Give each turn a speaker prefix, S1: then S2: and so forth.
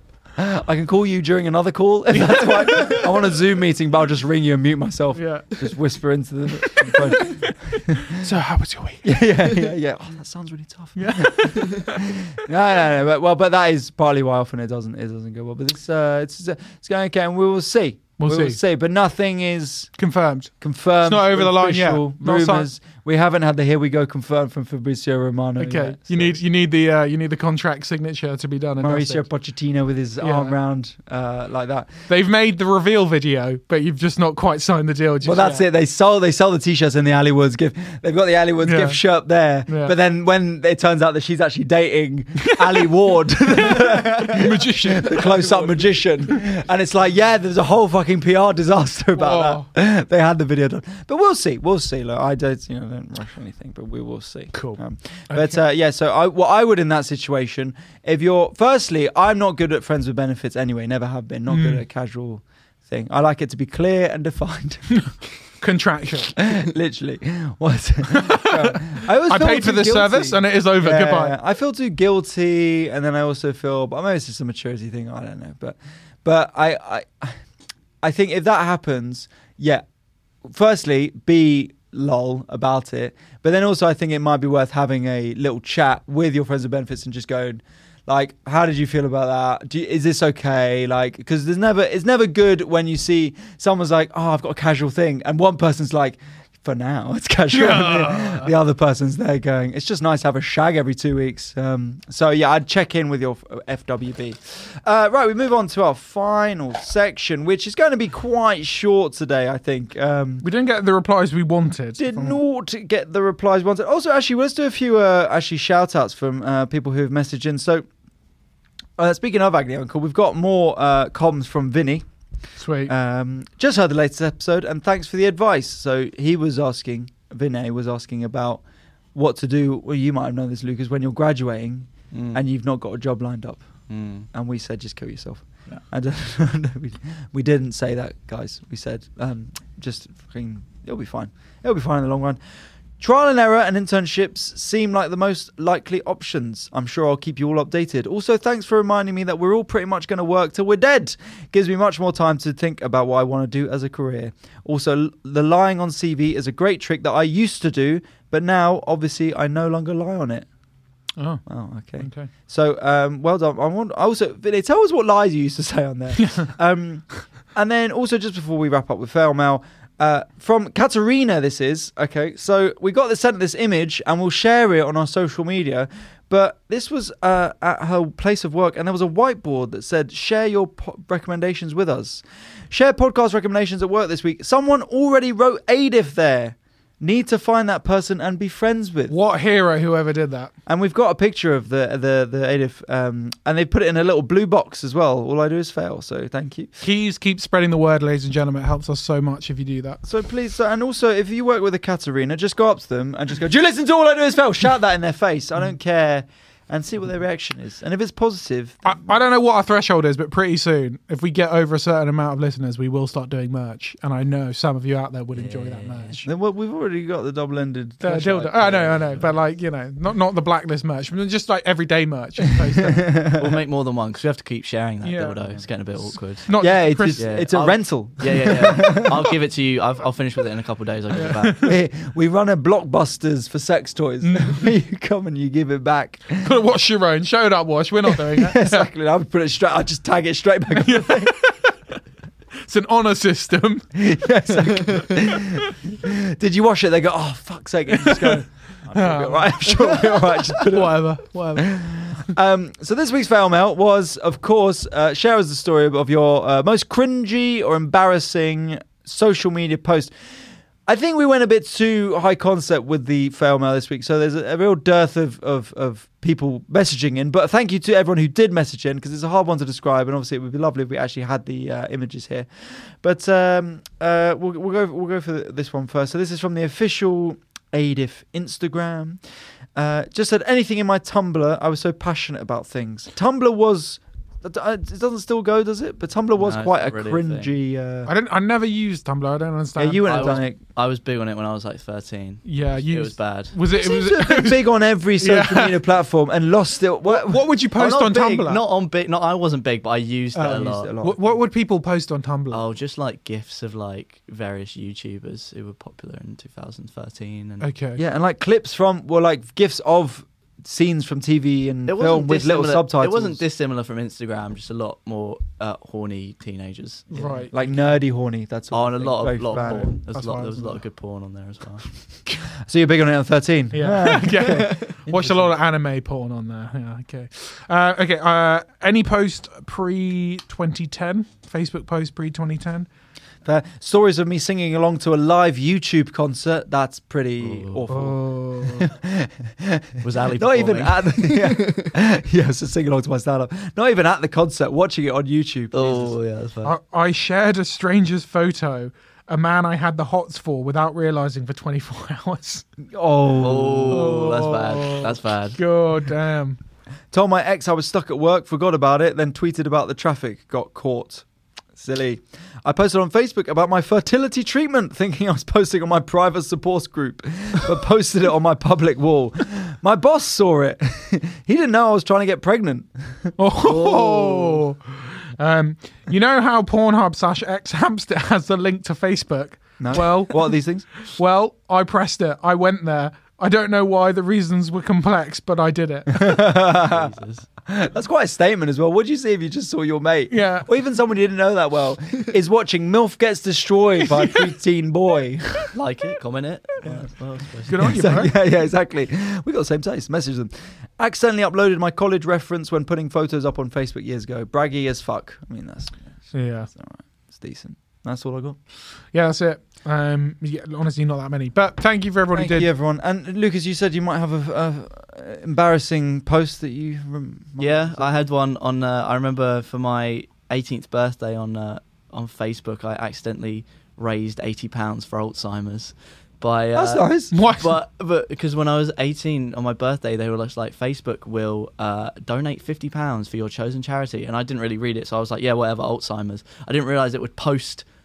S1: I can call you during another call. If that's why I want a Zoom meeting, but I'll just ring you and mute myself.
S2: Yeah.
S1: Just whisper into the. the phone.
S2: So how was your week?
S1: yeah, yeah, yeah, yeah. Oh, that sounds really tough. Yeah. no, no, no. But, well, but that is partly why often it doesn't it doesn't go well. But it's uh, it's it's going okay, and we will see.
S2: We'll
S1: we will
S2: see.
S1: see. But nothing is
S2: Confirmed.
S1: confirmed.
S2: It's not over the line yet.
S1: official
S2: Not signed.
S1: Rumors. We haven't had the here we go confirmed from Fabrizio Romano.
S2: Okay.
S1: yet,
S2: You
S1: so-
S2: need you need the uh, you need the contract signature to be done. And that's
S1: Mauricio
S2: it.
S1: Pochettino with his
S2: Yeah.
S1: arm round uh, like that.
S2: They've made the reveal video, but you've just not quite signed the deal. Just
S1: Well, that's
S2: yet.
S1: it. They sell they sell the t-shirts in the Alleywards gift. They've got the Alleywards
S2: Yeah.
S1: gift shop there,
S2: Yeah.
S1: but then when it turns out that she's actually dating Ali Ward,
S2: Magician.
S1: the close-up magician, and it's like, yeah, there's a whole fucking PR disaster about
S2: Whoa.
S1: that. They had the video done, but we'll see. We'll see. Look, I don't, you know, don't rush anything, but we will see.
S2: Cool.
S1: Um, But uh, yeah, so I, what I would in that situation, if you're, firstly, I'm not good at friends with benefits anyway. Never have been. Not good
S2: Mm.
S1: at casual thing. I like it to be clear and defined.
S2: Contractual.
S1: Literally. What? I, always
S2: I
S1: feel
S2: paid for
S1: too
S2: this
S1: guilty.
S2: service and it is over.
S1: Yeah,
S2: Goodbye.
S1: yeah. I feel too guilty, and then I also feel, but maybe it's just a maturity thing. I don't know, but but I I, I think if that happens, yeah. Firstly, be lol about it, but then also I think it might be worth having a little chat with your friends of benefits and just going. Like, how did you feel about that? Do you, is this okay? Like, because there's never it's never good when you see someone's like, oh, I've got a casual thing, and one person's like, for now, it's casual.
S2: Yeah.
S1: the other person's there going, it's just nice to have a shag every two weeks. Um, so yeah, I'd check in with your f- FWB. Uh, right, we move on to our final section, which is going to be quite short today, I think. Um,
S2: We didn't get the replies we wanted.
S1: did not get the replies wanted. Also, actually, let's do a few uh, actually shout outs from uh, people who have messaged in. So, uh, speaking of Agni Uncle, we've got more uh, comms from Vinny.
S2: Sweet.
S1: Um, just heard the latest episode, and thanks for the advice. So he was asking, Vinay was asking about what to do. Well, you might have known this, Lucas, when you're graduating
S3: Mm.
S1: and you've not got a job lined up.
S3: Mm.
S1: And we said, just kill yourself.
S3: Yeah.
S1: And uh, no, we, we didn't say that, guys. We said, um, just fucking, it'll be fine. It'll be fine in the long run. Trial and error and internships seem like the most likely options. I'm sure I'll keep you all updated. Also, thanks for reminding me that we're all pretty much going to work till we're dead. Gives me much more time to think about what I want to do as a career. Also, l- the lying on CV is a great trick that I used to do, but now obviously I no longer lie on it.
S2: oh,
S1: Oh, okay.
S2: okay.
S1: So, um, well done. I want I also Vinny, tell us what lies you used to say on there. um, and then also just before we wrap up with fail mail. Uh, from Katerina, this is okay. So we got this sent this image, and we'll share it on our social media. But this was uh, at her place of work, and there was a whiteboard that said, "Share your po- recommendations with us." Share podcast recommendations at work this week. Someone already wrote Adif there. Need to find that person and be friends with.
S2: What hero, whoever did that?
S1: And we've got a picture of the the the Adif, um, and they put it in a little blue box as well. All I do is fail, so thank you.
S2: Please keep spreading the word, ladies and gentlemen. It helps us so much if you do that.
S1: So please, so, and also if you work with a Katarina, just go up to them and just go, "Do you listen to all I do is fail?" Shout that in their face. I don't care, and see what their reaction is. And if it's positive,
S2: I, I don't know what our threshold is, but pretty soon, if we get over a certain amount of listeners, we will start doing merch. And I know some of you out there would enjoy that merch.
S1: then we- we've already got the double-ended.
S2: The
S1: flashlight.
S2: dildo. Oh, I know, I know. But like, you know, not not the blacklist merch, but just like everyday merch. not
S4: We'll make more than one because we have to keep sharing that
S2: Yeah.
S4: dildo. It's getting a bit awkward.
S1: Yeah,
S2: just
S1: it's,
S2: Chris.
S1: it's, it's a
S4: I'll-
S1: rental.
S4: Yeah, yeah, yeah. I'll give it to you. I've, I'll finish with it in a couple of days. I'll give it back.
S1: we, we run a blockbusters for sex toys.
S2: Mm.
S1: you come and you give it back.
S2: Gotta wash your own. Show it up, wash. We're not doing that.
S1: exactly. I would put it straight. I just tag it straight back. on.
S2: It's an honor system.
S1: Yes, okay. Did you wash it? They go, oh, fuck's sake. And you just go, I'm sure it'll be all right. I'm sure it'll be all right. Just put it away.
S2: whatever, whatever.
S1: Um, so this week's fail mail was, of course, uh, share us the story of your uh, most cringy or embarrassing social media post. I think we went a bit too high concept with the fail mail this week, so there's a, a real dearth of, of of people messaging in. But thank you to everyone who did message in because it's a hard one to describe, and obviously it would be lovely if we actually had the uh, images here. But um, uh, we'll, we'll go we'll go for this one first. So this is from the official ADIF Instagram. Uh, Uh, just said anything in my Tumblr. I was so passionate about things. Tumblr was. It doesn't still go, does it? But Tumblr was
S4: No, it's
S1: quite a
S4: not really a
S1: cringy. Uh,
S2: I don't. I never used Tumblr. I don't
S1: yeah,
S2: understand.
S1: you wouldn't
S4: I
S1: have
S4: was-
S1: done it.
S4: I was big on it when I was like 13.
S2: Yeah, you.
S4: It was bad.
S2: Was it? it was,
S1: Seems to have been big on every social
S2: Yeah.
S1: media platform and lost it. What,
S2: what would you post
S4: not
S2: on
S4: big,
S2: Tumblr?
S4: Not on big. Not I wasn't big, but I used it,
S2: Oh,
S4: a,
S1: used
S4: lot.
S1: it a lot.
S2: what, what would people post on Tumblr?
S4: Oh, just like gifs of like various YouTubers who were popular in 2013, and
S2: Okay.
S1: Yeah, and like clips from were like gifs of scenes from TV and
S4: it
S1: film
S4: wasn't
S1: with little
S4: dissimilar-
S1: subtitles.
S4: It wasn't dissimilar from Instagram, just a lot more uh, horny teenagers.
S2: Right.
S1: like nerdy horny. That's
S4: Oh,
S1: all.
S4: and a
S1: Like,
S4: lot
S1: very
S4: of lot
S1: bad.
S4: of porn. There was
S2: That's
S4: a lot,
S2: fine,
S4: there was a
S2: isn't
S4: lot
S2: it?
S4: of good porn on there as well.
S1: So you're big on it on 13.
S2: Yeah. okay. Watched a lot of anime porn on there. Yeah. Okay. Uh, okay. Uh, any post pre 2010? Facebook post pre 2010?
S1: There- stories of me singing along to a live YouTube concert. That's pretty
S4: Ooh.
S1: awful.
S2: Oh.
S4: Was Ali
S1: Not even
S4: performing?
S1: at the, yeah, yeah, so sing along to my stand-up. Not even at the concert, watching it on YouTube.
S4: Oh yeah, that's fine.
S2: I, I shared a stranger's photo, a man I had the hots for without realizing for 24 hours.
S1: Jesus. oh.
S4: Oh, that's
S2: Oh.
S4: bad. That's bad.
S2: God damn.
S1: Told my ex I was stuck at work, forgot about it, then tweeted about the traffic, got caught. Silly. I posted on Facebook about my fertility treatment, thinking I was posting on my private support group, but posted it on my public wall. My boss saw it. he didn't know I was trying to get pregnant.
S2: Oh. Um, you know how Pornhub slash X Hamster has the link to Facebook?
S1: No.
S2: Well,
S1: what are these things?
S2: well, I pressed it. I went there. I don't know why the reasons were complex, but I did it.
S4: Jesus.
S1: That's quite a statement as well. What'd you see if you just saw your mate?
S2: Yeah.
S1: Or even someone you didn't know that well is watching MILF Gets Destroyed by a preteen boy.
S4: Like it, comment it. Well, that's what I was supposed to
S2: Good on you, bro.
S1: Exactly. Yeah, yeah, exactly. We got the same taste. Message them. Accidentally uploaded my college reference when putting photos up on Facebook years ago. Braggy as fuck. I mean, that's
S2: Yeah,
S1: it's decent. That's all I got.
S2: yeah, that's it. Um, yeah, honestly, not that many. But thank you for everybody
S1: Thank
S2: who did.
S1: you, everyone. And Lucas, you said you might have a, a embarrassing post that you. Rem-
S4: Yeah, I had one on. Uh, I remember for my 18th birthday on uh, on Facebook, I accidentally raised 80 pounds for Alzheimer's by. Uh,
S1: that's nice.
S2: What?
S4: But but because when I was 18 on my birthday, they were just like Facebook will uh, donate 50 pounds for your chosen charity, and I didn't really read it, so I was like, yeah, whatever, Alzheimer's. I didn't realize it would post